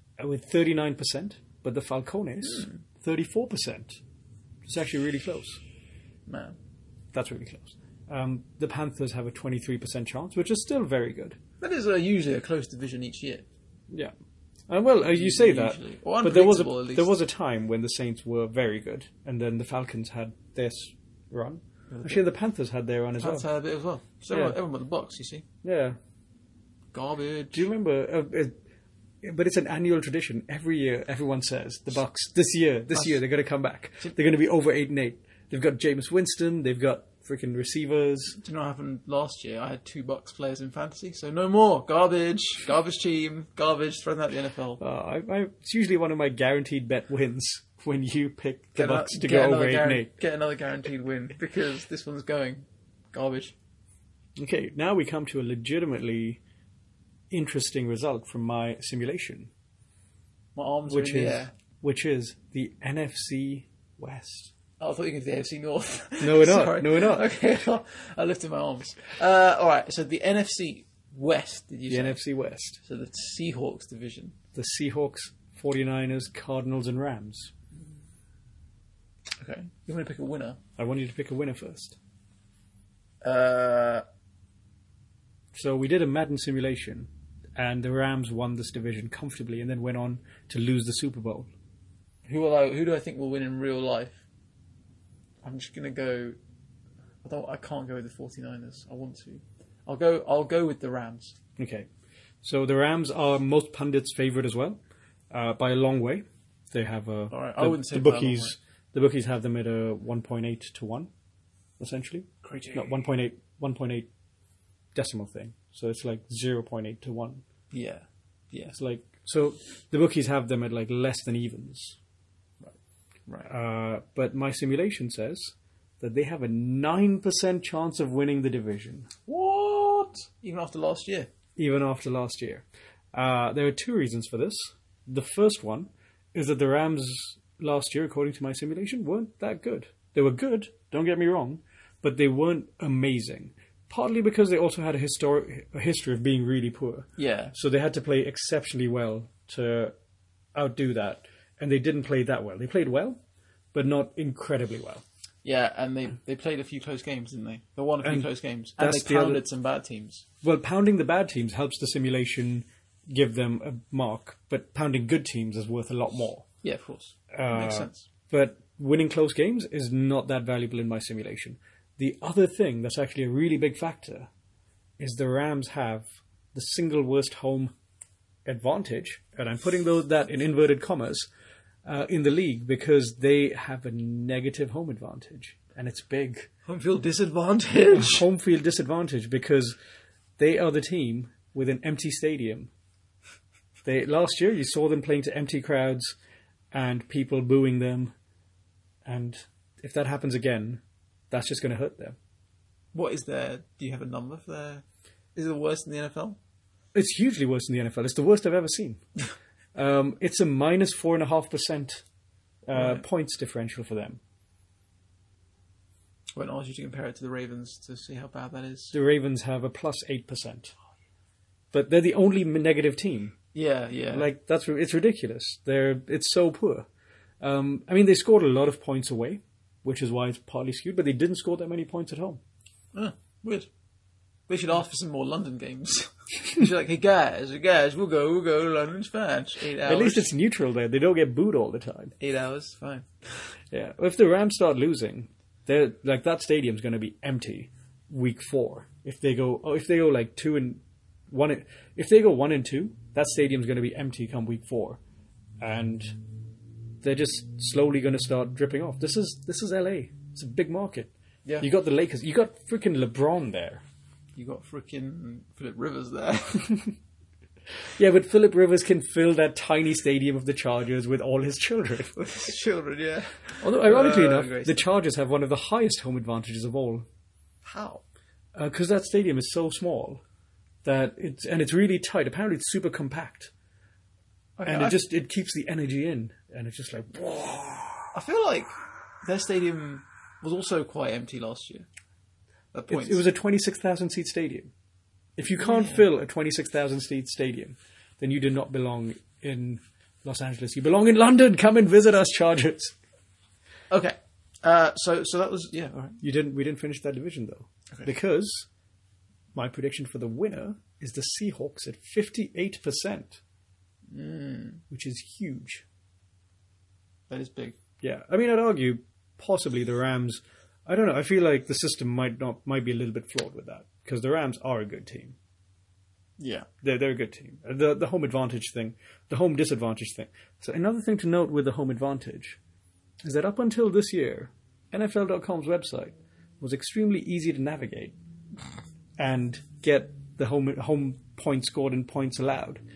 uh, with thirty nine percent, but the Falcones thirty four percent. It's actually really close. Man, That's really close. Um, the Panthers have a 23% chance, which is still very good. that is uh, usually a close division each year. Yeah. Uh, well, uh, you say Usually. that, Or but there was a unpredictable, at least. there was a time when the Saints were very good, and then the Falcons had this run. Actually, the Panthers had their run as That's well. a bit as well. So Yeah. everyone, everyone but the box, you see. Yeah. Garbage. Do you remember? Uh, it, but it's an annual tradition. Every year, everyone says the Bucks this year, this year they're going to come back. They're going to be over eight and eight. They've got Jameis Winston. They've got freaking receivers. Do you know what happened last year? I had two Bucks players in fantasy, so no more garbage. Garbage team. Garbage. Throw them out the NFL. Uh, I, I, it's usually one of my guaranteed bet wins when you pick the Get ano- Bucks to get go over another eight guaran- and eight. Get another guaranteed win because this one's going garbage. Okay, now we come to a legitimately interesting result from my simulation, My arms which are in is the air. which is the NFC West. Oh, I thought you were going to the AFC North. No, we're not. Sorry. No, we're not. Okay, I lifted my arms. Uh, all right, so the NFC West, did you The say? NFC West, so the Seahawks division. the Seahawks, 49ers, Cardinals, and Rams. Okay. You want me to pick a winner? I want you to pick a winner first. Uh, So we did a Madden simulation, and the Rams won this division comfortably, and then went on to lose the Super Bowl. who will I? Who do I think will win in real life? I'm just going to go. I don't. I can't go with the 49ers. I want to. I'll go. I'll go with the Rams. Okay. So the Rams are most pundits' favorite as well, uh, by a long way. They have a. right, the, I wouldn't say the by a long bookies. The bookies have them at a 1.8 to one, essentially. Crazy. Not 1.8, 1.8 decimal thing. So it's like 0.8 to one. Yeah. Yeah. It's like so the bookies have them at like less than evens. Right. Uh, but my simulation says that they have a nine percent chance of winning the division. What? Even after last year. even after last year. Uh, there are two reasons for this. The first one is that the Rams last year, according to my simulation, weren't that good. They were good, don't get me wrong, but they weren't amazing. Partly because they also had a, histori- a history of being really poor. Yeah. So they had to play exceptionally well to outdo that. And they didn't play that well. They played well, but not incredibly well. Yeah, and they, they played a few close games, didn't they? They won a few And close games, and they that's the other- pounded some bad teams. Well, pounding the bad teams helps the simulation give them a mark, but pounding good teams is worth a lot more. Yeah, of course, Uh, makes sense. But winning close games is not that valuable in my simulation. The other thing that's actually a really big factor is the Rams have the single worst home advantage, and I'm putting tho- that in inverted commas, uh, in the league because they have a negative home advantage, and it's big. Home field disadvantage. Home field disadvantage because they are the team with an empty stadium. They last year you saw them playing to empty crowds and people booing them, and if that happens again, that's just going to hurt them. What is their? Do you have a number for their? Is it the worst in the NFL? It's hugely worse than the NFL. It's the worst I've ever seen. um, it's a minus four and a half percent uh, points differential for them. I won't ask you to compare it to the Ravens to see how bad that is. The Ravens have a plus eight percent, but they're the only negative team. Yeah, yeah. Like that's ri- it's ridiculous. They're it's so poor. Um, I mean, they scored a lot of points away, which is why it's partly skewed. But they didn't score that many points at home. Ah, weird. They should ask for some more London games. they should be like, hey guys, hey guys, we'll go, we'll go to London, Spanish. Eight hours. At least it's neutral there. They don't get booed all the time. eight hours, fine. Yeah. If the Rams start losing, they're like that stadium's going to be empty week four. If they go, oh, if they go like two and one, if they go one and two, that stadium's going to be empty come week four, and they're just slowly going to start dripping off. This is this is L.A. It's a big market. Yeah. You got the Lakers. You got freaking LeBron there. You got freaking Philip Rivers there. Yeah, but Philip Rivers can fill that tiny stadium of the Chargers with all his children. with his children, yeah. Although, ironically Uh, enough, great. the Chargers have one of the highest home advantages of all. How? because Uh, that stadium is so small that it's and it's really tight. Apparently, it's super compact, Okay, and I, it just it keeps the energy in, and it's just like I feel like their stadium was also quite empty last year. That point. it, it was a twenty six thousand seat stadium. If you can't fill a twenty six thousand seat stadium, then you do not belong in Los Angeles. You belong in London. Come and visit us, Chargers. okay. Uh, so, so that was yeah. All right. You didn't. We didn't finish that division though, because my prediction for the winner is the Seahawks at fifty eight percent, which is huge. That is big. Yeah, I mean, I'd argue possibly the Rams. I don't know. I feel like the system might not might be a little bit flawed with that because the Rams are a good team. Yeah. They're they're a good team. The the home advantage thing, the home disadvantage thing. So another thing to note with the home advantage is that up until this year, NFL.com's website was extremely easy to navigate and get the home home points scored and points allowed